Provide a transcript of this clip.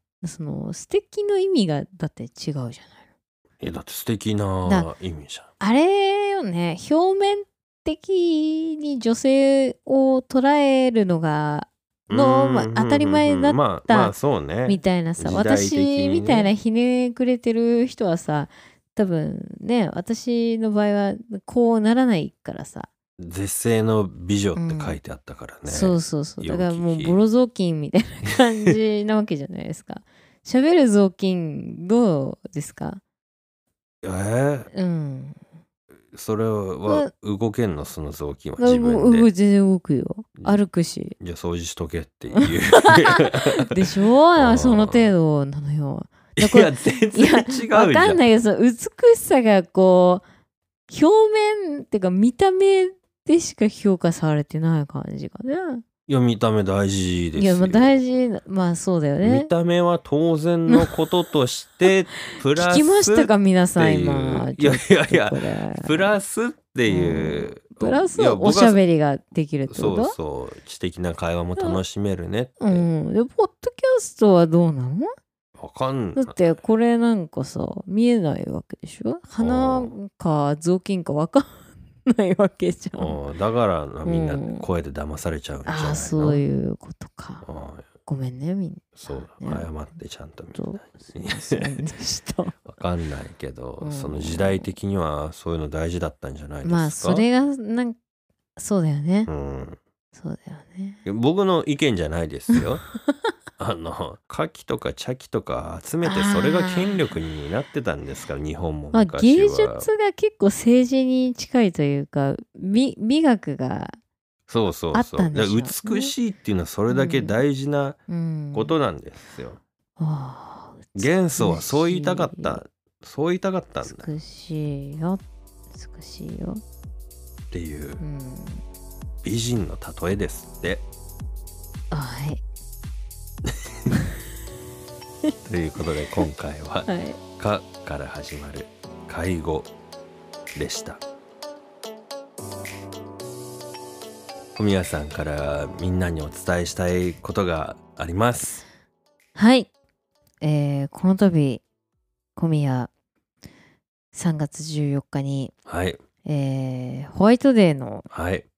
うその素敵の意味がだって違うじゃないんえだって素敵なだ意味じゃんあれよね表面的に女性を捉えるのがのうんまあ当たり前だったまあ、まあそうみねたいなさ、時代的にね私みたいなひねくれてる人はさ多分ね私の場合はこうならないからさ、絶世の美女って書いてあったからね、そうそうそう陽だ気からもうボロ雑巾みたいな感じなわけじゃないです か喋る雑巾どうですかえー、うんそれは動けんのその雑巾はあ自もうう分んで全然動くようん歩くしじゃあ掃除しと けっていうでしょあーその程度なのよいだからや全いや然違うじゃわんかんないけどその美しさがこう表面っていうか見た目でしか評価されてない感じがね。いや見た目大事ですよいやまあ大事なまあそうだよね見。た目は当然のこととしてプラ 聞スきましたか皆さんっていう今。いやいやいやちょっとこれプラスっていう、プラスいや僕はおしゃべりができるってこそうとそう知的な会話も楽しめるねって、うわん、でポッドキャストはどうなのかんないだってこれなんかさ見えないわけでしょ花か雑巾かわかんないわけじゃん。うんだからなみんなうん声で騙されちゃうんじゃないのああそういうことか。うんごめんねみんな。 そういや謝ってちゃんとみちょんっなとすいませんでした。 わかんないけど、うんその時代的にはそういうの大事だったんじゃないですかまあそれがなんかそうだよね、うんそうだよね。僕の意見じゃないですよ あのカキとか茶器とか集めてそれが権力になってたんですから日本もまあ昔芸は、術が結構政治に近いというか美美学がそうそあうっそうたんでしょうねだから美しいっていうのはそれだけ大事なうんことなんですよ、ああ元素はそう言いたかったそう言いたかったんだっ美しいよ美しいよ、ていううん、美人の例えですってはいということで今回ははい「か」から始まる「介護」でした小宮さんからみんなにお伝えしたいことがありますはい、えー、この度小宮3月14日に、はいえーホワイトデーの、はい